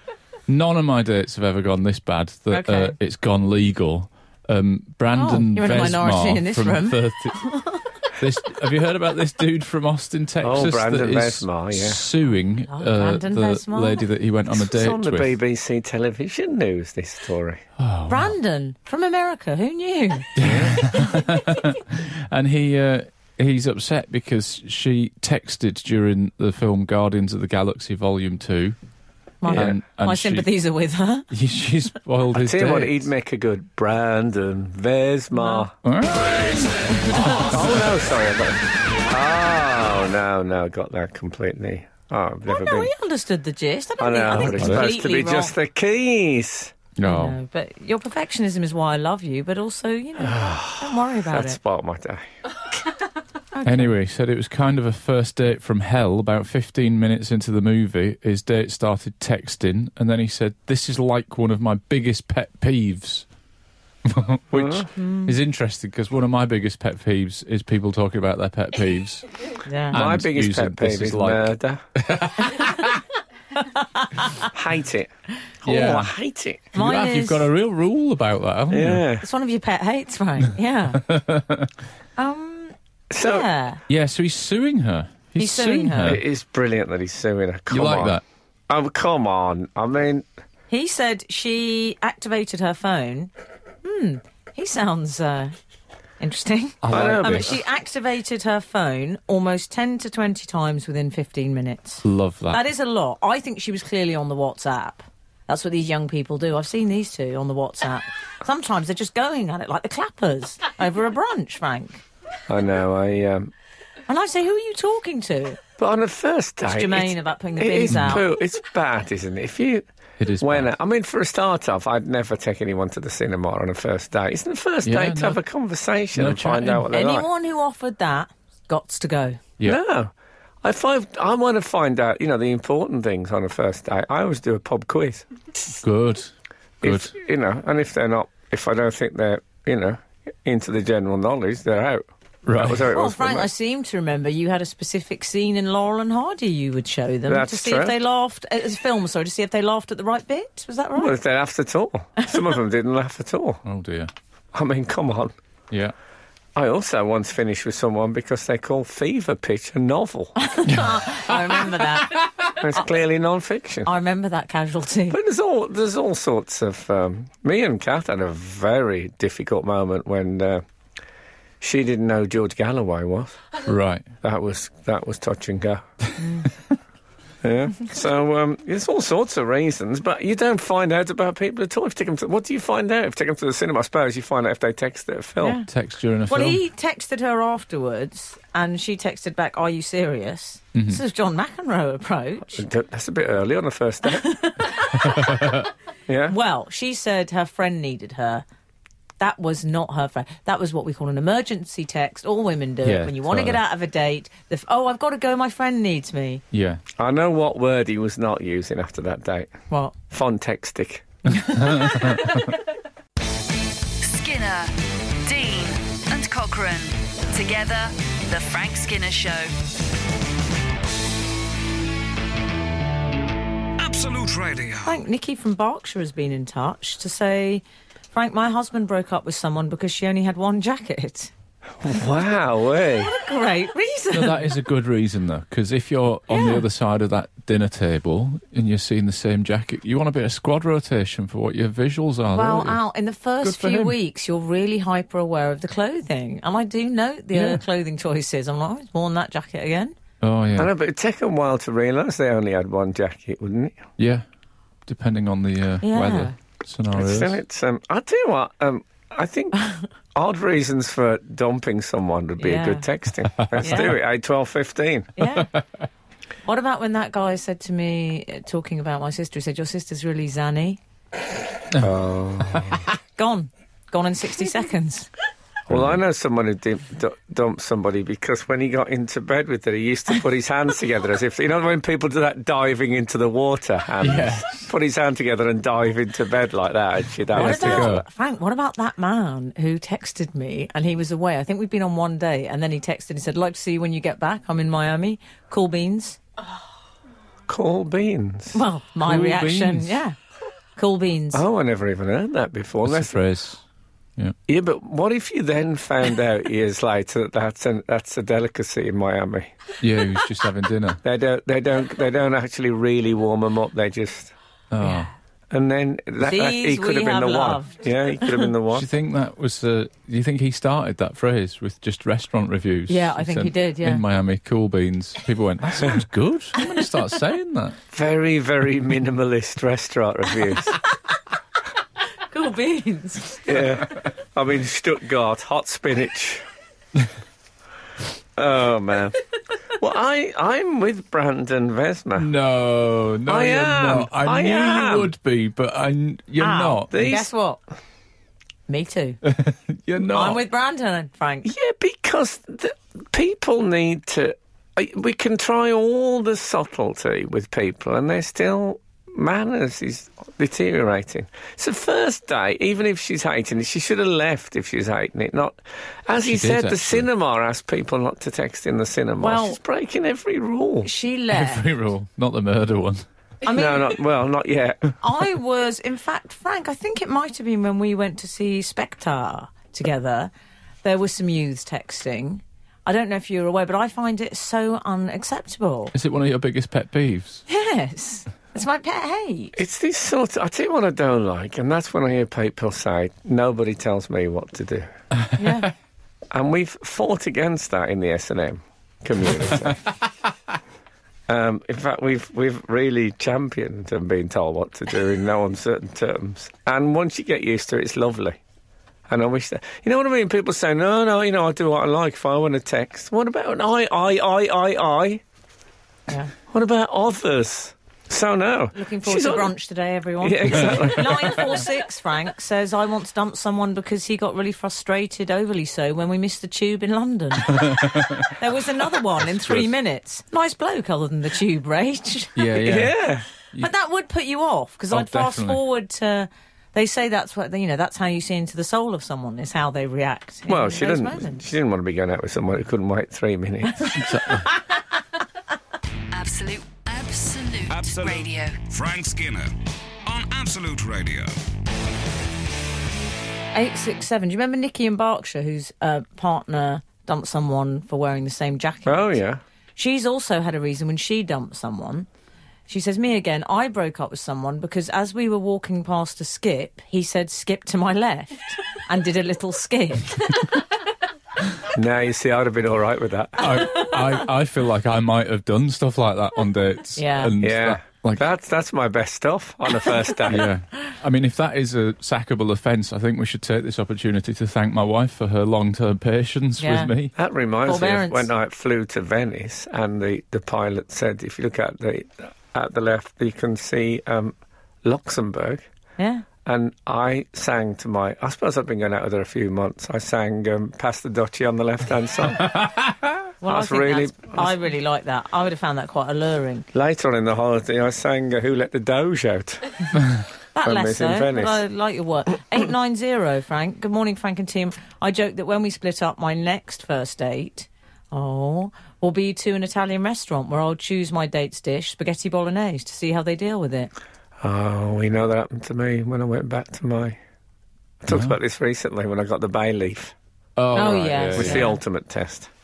None of my dates have ever gone this bad that uh, Okay. Oh, it's gone legal. Um, Brandon you're in a minority Vesmar in this from room. 30 this, have you heard about this dude from Austin, Texas? Oh, Brandon that is Vesmar, yeah. suing Oh, uh, the Brandon Vesmar. lady that he went on a It's date on the with. BBC television news. This story. Oh. Brandon from America. Who knew? and he uh, he's upset because she texted during the film Guardians of the Galaxy Volume Two. My, Yeah. And, and my she- sympathies are with her. She spoiled his Tell you what, date. he'd make a good Brandon Vesmar. Oh no, sorry. I got- Oh no, no, got that completely. Oh, I've never No, been. he understood the gist. I I don't know, think, I but think it's completely supposed to be wrong. just the keys. No. No, but your perfectionism is why I love you, but also, you know, don't worry about That it. spoiled my day. Anyway, he said it was kind of a first date from hell. About 15 minutes into the movie, his date started texting, and then he said, This is like one of my biggest pet peeves. Which is interesting because one of my biggest pet peeves is people talking about their pet peeves. Yeah. And My biggest using pet peeve this is is like- murder. hate it. Yeah. Oh, I hate it. Mine you have, you've is- got a real rule about that, haven't you? Yeah. It's one of your pet hates, right? Yeah. um, So yeah. Yeah, so he's suing her. He's, He's suing her. it is brilliant that he's suing her. Come You like on. that? Oh, come on. I mean, He said she activated her phone. Hmm. He sounds uh, interesting. I know, Um, but- she activated her phone almost 10 to 20 times within 15 minutes. Love that. That is a lot. I think she was clearly on the WhatsApp. That's what these young people do. I've seen these two on the WhatsApp. Sometimes they're just going at it like the clappers over a brunch, Frank. I know. I um, And I say, who are you talking to? But on a first date, Jermaine it's- about putting the it bins is out. poo- It's bad, isn't it? If you, It is When bad. I mean, for a start off, I'd never take anyone to the cinema on a first date. Isn't the first Yeah, date to no- have a conversation no and find chatting. out what they're like? Anyone who offered that gots to go. Yeah. No. If I, I want to find out, you know, the important things on a first date, I always do a pub quiz. Good. Good. If, you know, and if they're not, if I don't think they're, you know, into the general knowledge, they're out. Right. That was how it Well, was for Frank, me. I seem to remember you had a specific scene in Laurel and Hardy you would show them That's to see true. if they laughed. It was a film, sorry, to see if they laughed at the right bit. Was that right? Well, if they laughed at all. Some of them didn't laugh at all. oh, dear. I mean, come on. Yeah. I also once finished with someone because they call Fever Pitch a novel. I remember that. it's clearly non-fiction. I remember that casualty. But there's all there's all sorts of. Um, me and Kath had a very difficult moment when uh, she didn't know George Galloway was. Right. That was that was touch and go. yeah. So um, there's all sorts of reasons, but you don't find out about people at all. If you take them to, what do you find out? If you take them to the cinema, I suppose you find out if they text at a film. Yeah. Texture in a Well, film. he texted her afterwards, and she texted back, "Are you serious?" Mm-hmm. This is John McEnroe approach. That's a bit early on the first date. yeah. Well, she said her friend needed her. That was not her friend. That was what we call an emergency text. All women do Yeah, it when you want to get totally. out of a date. The f- oh, I've got to go. My friend needs me. yeah. I know what word he was not using after that date. What? Fontextic. Skinner, Dean, and Cochrane. Together, The Frank Skinner Show. Absolute Radio. Frank, Nikki from Berkshire has been in touch to say, Frank, my husband broke up with someone because she only had one jacket. Wow, eh? Great reason. No, that is a good reason though, because if you're on the Yeah. other side of that dinner table and you're seeing the same jacket, you want a bit of squad rotation for what your visuals are. Well, don't you? Al, in the Oh, Good first for few him. weeks, you're really hyper aware of the clothing. And I do note the Yeah. other clothing choices. I'm like, oh, he's worn that jacket again. oh I yeah, know, but it'd take 'em a while to realise they only had one jacket, wouldn't it? yeah. Depending on the uh, Yeah. weather scenarios. Still, it's. Um, I tell you what. Um, I think odd reasons for dumping someone would be a Yeah. good texting. Let's Yeah. do it. Eight, twelve, fifteen. Yeah. what about when that guy said to me, uh, talking about my sister, he said, Your sister's really zanny? Oh. Gone. Gone in 60 seconds. Well, I know someone who did, d- dumped somebody because when he got into bed with her, he used to put his hands together as if you know when people do that diving into the water hand. Put his hand together and dive into bed like that. And she that What was to go. about, Frank, what about that man who texted me and he was away? I think we'd been on one day and then he texted and said, Like to see you when you get back. I'm in Miami. Cool beans. Call beans. Well, my Cool reaction, beans. yeah. Cool beans. Oh, I never even heard that before. That's That's the phrase. yeah, but what if you then found out years later that that's an, that's a delicacy in Miami? Yeah, he was just having dinner. They don't. They don't. They don't actually really warm them up. They just. Oh. And then that, that- he These could we have been have the loved. one. Yeah, he could have been the Do one. you think that was the? Do you think he started that phrase with just restaurant reviews? Yeah, I think he did, yeah. in Miami, cool beans. People went, "That sounds good." I'm going to start saying that. Very, very minimalist restaurant reviews. Cool beans. yeah. I mean, Stuttgart, hot spinach. oh, man. Well, I, I'm with Brandon Vesma. No, no, I you're am. not. I, I knew am. you would be, but I, kn- you're Al, not. These- Guess what? Me too. You're not. I'm with Brandon, Frank. Yeah, because the, people need to. I- We can try all the subtlety with people, and they're still. Manners is deteriorating. So first day, even if she's hating it, she should have left if she's hating it. Not, as he did, said, the actually. cinema asked people not to text in the cinema. Well- she's breaking every rule. She left. Free rule, not the murder one. I mean, no, not well, not yet. I was, in fact, Frank, I think it might have been when we went to see Spectre together. There was some youths texting. I don't know if you were aware, but I find it so unacceptable. Is it one of your biggest pet peeves? Yes. It's my pet hate. It's this sort of. I tell you what I don't like, and that's when I hear people say, "Nobody tells me what to do." Yeah. and we've fought against that in the S and M community. um, in fact, we've we've really championed and been told what to do in no uncertain terms. And once you get used to it, it's lovely. And I wish that you know what I mean. People say, "No, no, you know, I do what I like. If I want to text, what about an I, I, I, I, I? yeah. What about others?" So no, Looking forward She's to on- brunch today, everyone. Yeah, exactly. 946 Frank says, I once dumped someone because he got really frustrated, overly so, when we missed the tube in London. there was another one in three good. minutes. Nice bloke, other than the tube rage. Yeah, yeah. but that would put you off because Oh, I'd fast definitely. forward to. They say that's what you know. That's how you see into the soul of someone is how they react. in Well, she those didn't. moments. She didn't want to be going out with someone who couldn't wait three minutes. Absolute, absolute, Absolute. radio. Frank Skinner on Absolute Radio. Eight six seven. Do you remember Nikki in Berkshire, whose uh, partner dumped someone for wearing the same jacket? oh yeah. She's also had a reason when she dumped someone. She says, Me again, I broke up with someone because as we were walking past a skip, he said, Skip to my left, and did a little skip. Now you see, I'd have been all right with that. I, I, I feel like I might have done stuff like that on dates. Yeah. and Yeah, that- like that's that's my best stuff on a first date. Yeah. I mean, if that is a sackable offence, I think we should take this opportunity to thank my wife for her long term patience Yeah. with me. That reminds me of Forbearance. when I flew to Venice, and the, the pilot said, if you look at the at the left, you can see um, Luxembourg. Yeah. And I sang to my. I suppose I've been going out with her a few months. I sang um, "Pass the Dutchie" on the left hand side. Well, That's I think really- that's- I really like that. I would have found that quite alluring. Later on in the holiday, I sang uh, "Who Let the Doge Out." That When less it's in so, Venice. but I like your work. 890, Frank. Good morning, Frank and team. I joke that when we split up, my next first date, oh, will be to an Italian restaurant where I'll choose my date's dish, spaghetti bolognese, to see how they deal with it. Oh, we know that happened to me when I went back to my. I talked about this recently when I got the bay leaf. Oh, Oh, right, yes, yeah, It's yeah. the ultimate test.